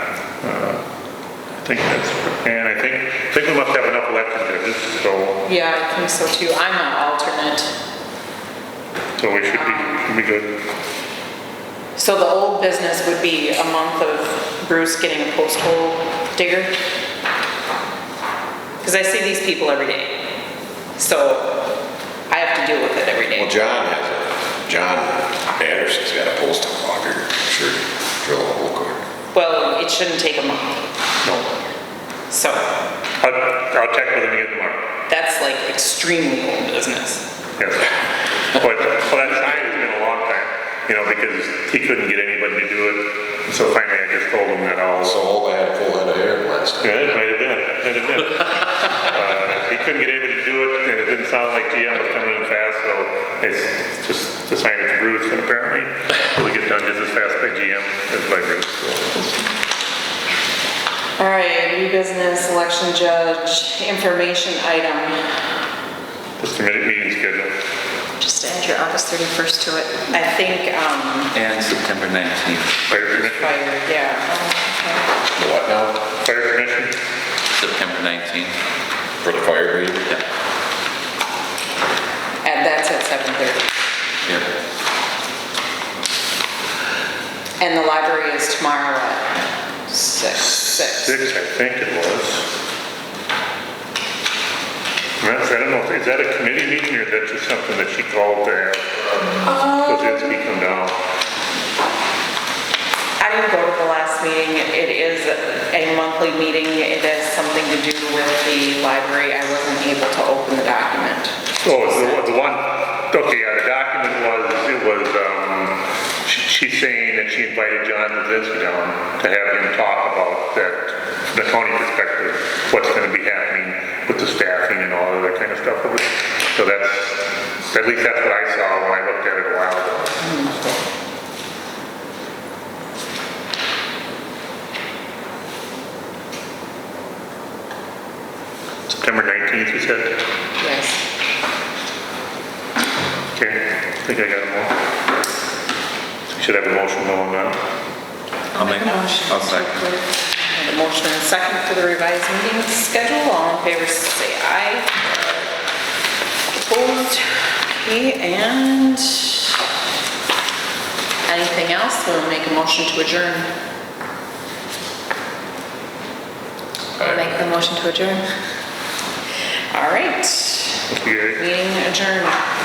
Uh, I think that's, and I think, I think we must have enough elected judges, so, Yeah, I think so too. I'm an alternate. so we should be, should be good. So the old business would be a month of Bruce getting a post hole digger? Because I see these people every day. So I have to deal with it every Well, day. John has it. John Anderson's got a postal logger, sure, drill a hole cord. Well, it shouldn't take a month. No. So I'll, I'll check with him again tomorrow. that's like extremely old business. Yes. But, well, that sign has been a long time, you know, because he couldn't get anybody to do it. So finally I just told him that I'll, So all I had a full head of hair last night. Yeah, it might have been, might have been. Uh, He couldn't get anybody to do it, and it didn't sound like GM was coming in fast, so it's just the sign it's Bruce, and apparently it'll get done just as fast by GM as by Bruce. All right, new business, election judge, information item. Just a minute, meeting schedule. Just add your August 31st to it. I think, um, And September 19th, Fire commission, prior, yeah. The What now? fire commission, September 19th, For the fire breather? yeah, And that's at 7:30. yeah. And the library is tomorrow at 6. six, I think it was. And that's- I don't know, is that a committee meeting, or is that just something that she called to have? Kozinski come down? I didn't go to the last meeting. It is a monthly meeting. It has something to do with the library. I wasn't able to open the document. Oh, it's the one- the one, okay, yeah, the document was, it was, um, she- she's saying that she invited John Lazinski down to have him talk about that, the county perspective, what's gonna be happening with the staffing and all of that kind of stuff. over there. So that's, at least that's what I saw when I looked at it a while ago. September nineteenth, you said? Yes. Okay, I think I got them all. Should have a motion going on. I'll make, I'll second. The motion and second for the revised meeting schedule. All in favor, say aye. Opposed? Okay, and anything else? We'll make a motion to adjourn. I'll make the motion to adjourn. All right, Thank you. meeting adjourned.